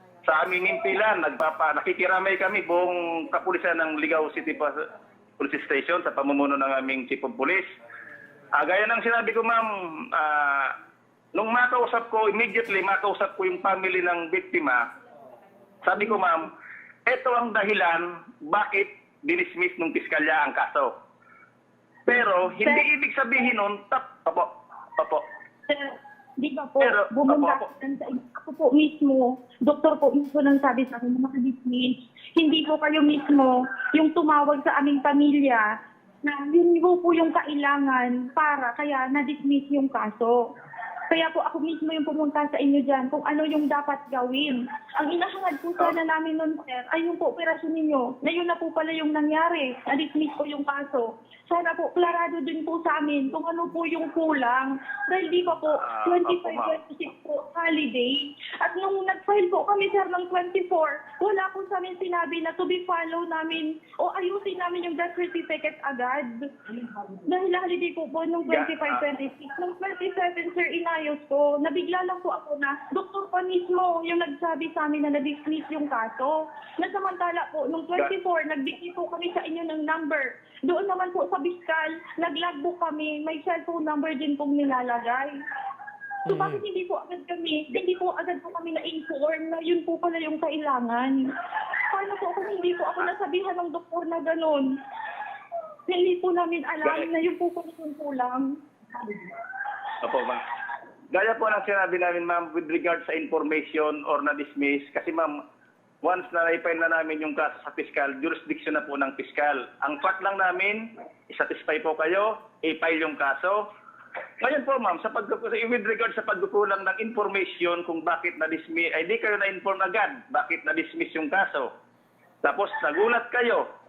sa aming impilan, nagpapa, nakikiramay kami buong kapulisan ng Ligaw City Police Station sa pamumuno ng aming Chief of Police. Ah, gaya ng sinabi ko, ma'am, ah, nung makausap ko, immediately makausap ko yung family ng biktima, sabi ko, ma'am, ito ang dahilan bakit dinismiss ng piskalya ang kaso. Pero hindi ibig sabihin nun, tap, opo, opo. Sir, di ba po, Pero, bumunta opo, opo. sa ako po mismo, doktor po mismo nang sabi sa akin na makadismiss. Hindi po kayo mismo yung tumawag sa aming pamilya na yun po po yung kailangan para kaya na-dismiss yung kaso. Kaya po ako mismo yung pumunta sa inyo dyan kung ano yung dapat gawin. Ang inahangad po sana namin nun, sir, ay yung po operasyon ninyo. Na yun na po pala yung nangyari. Na-dismiss po yung kaso. Sana po, klarado din po sa amin kung ano po yung kulang. Dahil di ba po, Ah, opo, ma'am. 25-26 po, holiday. At nung nag-file po kami, sir, ng 24, wala po sa amin sinabi na to be follow namin o ayusin namin death certificate agad. Dahil holiday po po nung Yeah, 25-26. Nung 27, sir, inayos ko. Nabigla lang po ako na doktor pa mismo yung nagsabi sa amin na na-dismiss yung kaso. Na samantala po, nung 24, nagbigay po kami sa inyo ng number. Doon naman po sa Biskal, nag-logbook kami. May cellphone number din pong nilalagay. So bakit hindi po agad kami, hindi po agad po kami na-inform na yun po pala yung kailangan? Paano po kung hindi po ako nasabihan ng doktor na ganun? Hindi po namin alam na yun po yung kulang. Opo, ma'am. Gaya po ng sinabi namin, ma'am, with regard sa information or na-dismiss, kasi ma'am, once na na-file na namin yung kaso sa fiscal, jurisdiction na po ng fiscal. Ang fact lang namin, isatisfy po kayo, i-file yung kaso. Ngayon po, ma'am, sa pag with regard sa pagkukulang ng information kung bakit na-dismiss, ay di kayo na-inform agad bakit na-dismiss yung kaso. Tapos nagulat kayo